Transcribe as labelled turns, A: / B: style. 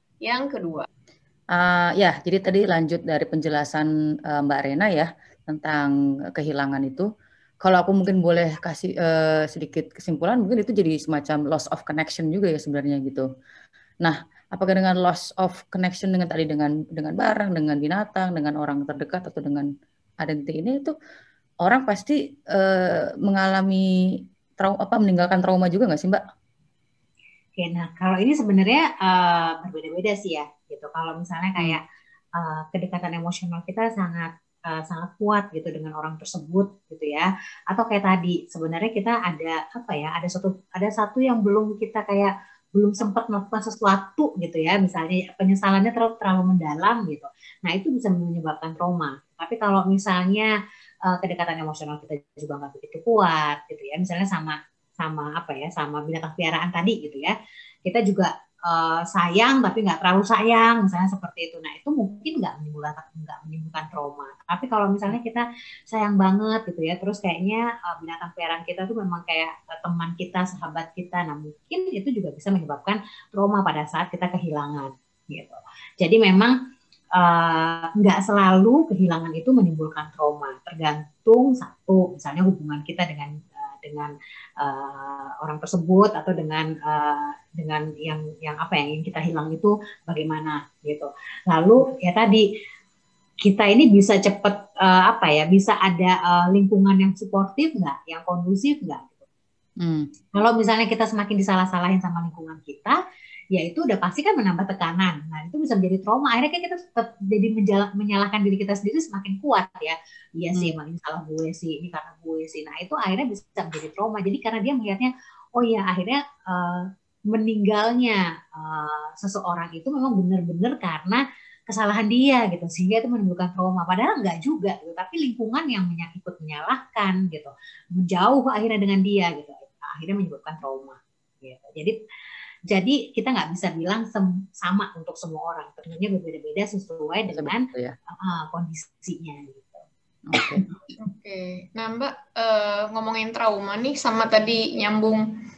A: yang kedua.
B: Uh, ya, jadi tadi lanjut dari penjelasan uh, Mbak Rena ya tentang kehilangan itu. Kalau aku mungkin boleh kasih uh, sedikit kesimpulan, mungkin itu jadi semacam loss of connection juga ya sebenarnya gitu. Nah, apakah dengan loss of connection dengan tadi dengan dengan barang, dengan binatang, dengan orang terdekat atau dengan identity ini itu orang pasti uh, mengalami trauma apa meninggalkan trauma juga nggak sih Mbak?
C: Oke, nah kalau ini sebenarnya uh, berbeda-beda sih ya, gitu. Kalau misalnya kayak uh, kedekatan emosional kita sangat uh, sangat kuat gitu dengan orang tersebut, gitu ya. Atau kayak tadi, sebenarnya kita ada apa ya? Ada satu ada satu yang belum kita kayak belum sempat melakukan sesuatu gitu ya, misalnya penyesalannya terlalu terlalu mendalam gitu. Nah itu bisa menyebabkan trauma. Tapi kalau misalnya uh, kedekatan emosional kita juga nggak begitu kuat gitu ya. Misalnya sama sama apa ya sama binatang piaraan tadi gitu ya. Kita juga uh, sayang tapi nggak terlalu sayang misalnya seperti itu. Nah itu mungkin nggak menimbulkan nggak menimbulkan trauma. Tapi kalau misalnya kita sayang banget gitu ya terus kayaknya uh, binatang piaraan kita tuh memang kayak uh, teman kita sahabat kita nah mungkin itu juga bisa menyebabkan trauma pada saat kita kehilangan gitu. Jadi memang nggak uh, selalu kehilangan itu menimbulkan trauma. Tergantung satu, misalnya hubungan kita dengan uh, dengan uh, orang tersebut atau dengan uh, dengan yang yang apa yang ingin kita hilang itu bagaimana gitu. Lalu ya tadi kita ini bisa cepat uh, apa ya bisa ada uh, lingkungan yang suportif nggak, yang kondusif nggak? Gitu. Hmm. Kalau misalnya kita semakin disalah-salahin sama lingkungan kita, ya itu udah pasti kan menambah tekanan. Nah itu bisa menjadi trauma. Akhirnya kan kita tetap jadi menyalahkan diri kita sendiri semakin kuat ya. Iya hmm. sih emang ini salah gue sih, ini karena gue sih. Nah itu akhirnya bisa menjadi trauma. Jadi karena dia melihatnya, oh ya akhirnya uh, meninggalnya uh, seseorang itu memang benar-benar karena kesalahan dia gitu sehingga itu menimbulkan trauma padahal enggak juga gitu tapi lingkungan yang ikut menyalahkan gitu menjauh akhirnya dengan dia gitu akhirnya menyebabkan trauma gitu jadi jadi kita nggak bisa bilang sama untuk semua orang. Tentunya berbeda-beda sesuai dengan ya. uh, kondisinya. Gitu.
A: Oke. Okay. okay. Nah Mbak uh, ngomongin trauma nih sama tadi nyambung